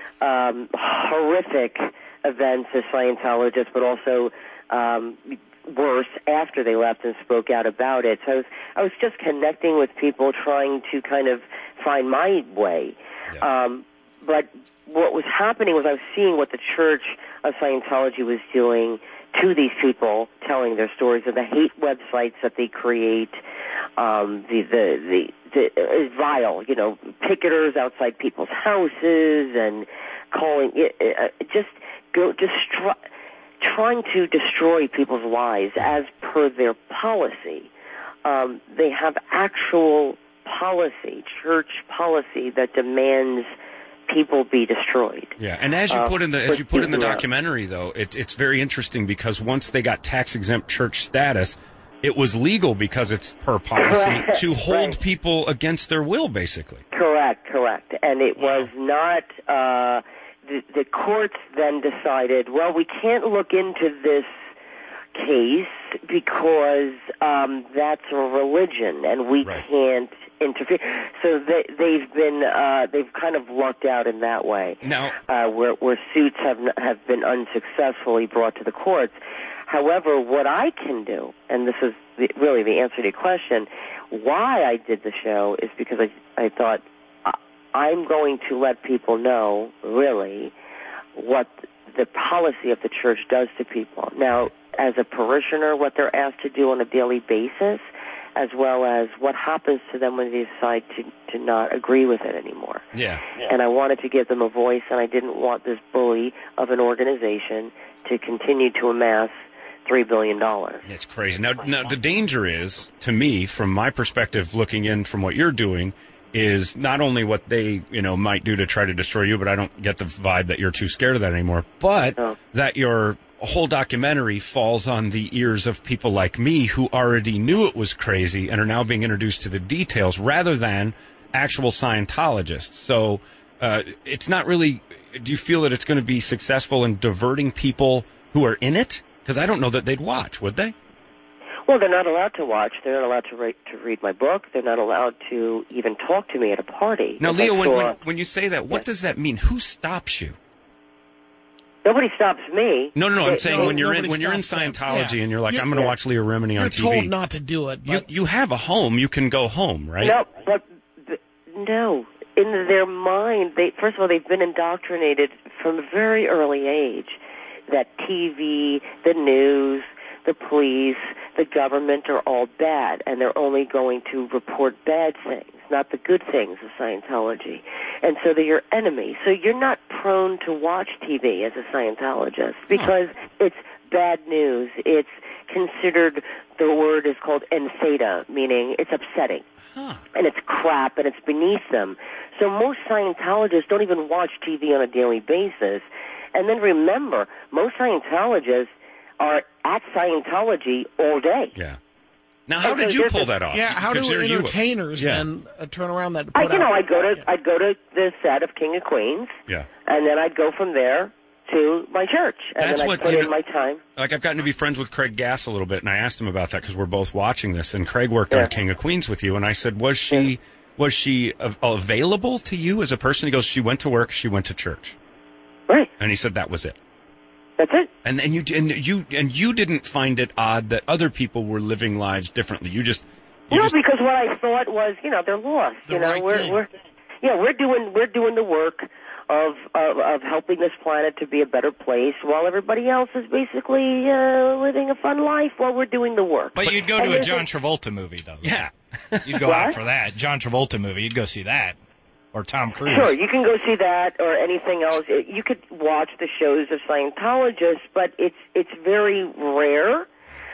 um, horrific events as Scientologists, but also um, worse after they left and spoke out about it. So I was, I was just connecting with people, trying to kind of find my way. Um, but what was happening was I was seeing what the Church of Scientology was doing to these people telling their stories and the hate websites that they create, um, the, the, the, the it's vile, you know, picketers outside people's houses and calling, uh, uh, just go, destroy, trying to destroy people's lives as per their policy. Um, they have actual policy, church policy that demands people be destroyed. Yeah, and as you Uh, put in the but as you put in the people- documentary, though, it, it's very interesting because once they got tax exempt church status, it was legal because it's per policy Right, to hold right. people against their will, basically. Correct, correct. And it was not, uh, the, the courts then decided, well, we can't look into this case because um, that's a religion and we can't interfere. So they, they've been, uh, they've kind of lucked out in that way. Now, uh, where, where suits have n- have been unsuccessfully brought to the courts. However, what I can do, and this is the, really the answer to your question, why I did the show is because I I thought I, I'm going to let people know really what the policy of the church does to people. Now, as a parishioner, what they're asked to do on a daily basis, as well as what happens to them when they decide to to not agree with it anymore Yeah. and I wanted to give them a voice, and I didn't want this bully of an organization to continue to amass three billion dollars. It's crazy. Now, now the danger is to me, from my perspective, looking in from what you're doing, is not only what they you know might do to try to destroy you, but I don't get the vibe that you're too scared of that anymore. But that your whole documentary falls on the ears of people like me who already knew it was crazy and are now being introduced to the details rather than actual Scientologists. So uh, it's not really. Do you feel that it's going to be successful in diverting people who are in it? Because I don't know that they'd watch, would they? Well, they're not allowed to watch. They're not allowed to write, to read my book. They're not allowed to even talk to me at a party. Now, If I Leo, when, saw- when, when you say that, what does that mean? Who stops you? nobody stops me. No, no, no. They- I'm saying they- when you're in, when you're in Scientology Yeah. and you're like, You- I'm going to yeah. watch Leo Remini on You're TV. told not to do it. you you have a home. You can go home, right? No, but, but no. In their mind, they first of all they've been indoctrinated from a very early age that TV, the news, the police, the government are all bad, and they're only going to report bad things, not the good things of Scientology. And so they're your enemy. So you're not prone to watch TV as a Scientologist because it's bad news. It's considered the word is called enfeta, meaning it's upsetting and it's crap and it's beneath them. So most Scientologists don't even watch TV on a daily basis. And then remember, most Scientologists are at Scientology all day. Yeah. Now, how Okay, did you this pull is- that off? Yeah, how Because do there you were. entertainers Yeah. then uh, turn around that? and I, put you out- know, I'd go to I'd go to the set of King of Queens, Yeah. and then I'd go from there to my church, and That's then I'd what, put you in know- my time. Like I've gotten to be friends with Craig Gass a little bit, and I asked him about that because we're both watching this. And Craig worked on King of Queens with you, and I said, "Was she was she av- available to you as a person?" He goes, "She went to work. She went to church." Right. And he said that was it. That's it. And then you and you and you didn't find it odd that other people were living lives differently. You just you no, just because what I thought was, you know, they're lost. you know, we're, we're yeah, we're doing we're doing the work of, of of helping this planet to be a better place, while everybody else is basically uh, living a fun life while we're doing the work. But you'd go And to a there's John Travolta movie, though. Yeah. You'd go out for that. John Travolta movie. You'd go see that. Or Tom Cruise. Sure, you can go see that or anything else. It- You could watch the shows of Scientologists, but it's it's very rare.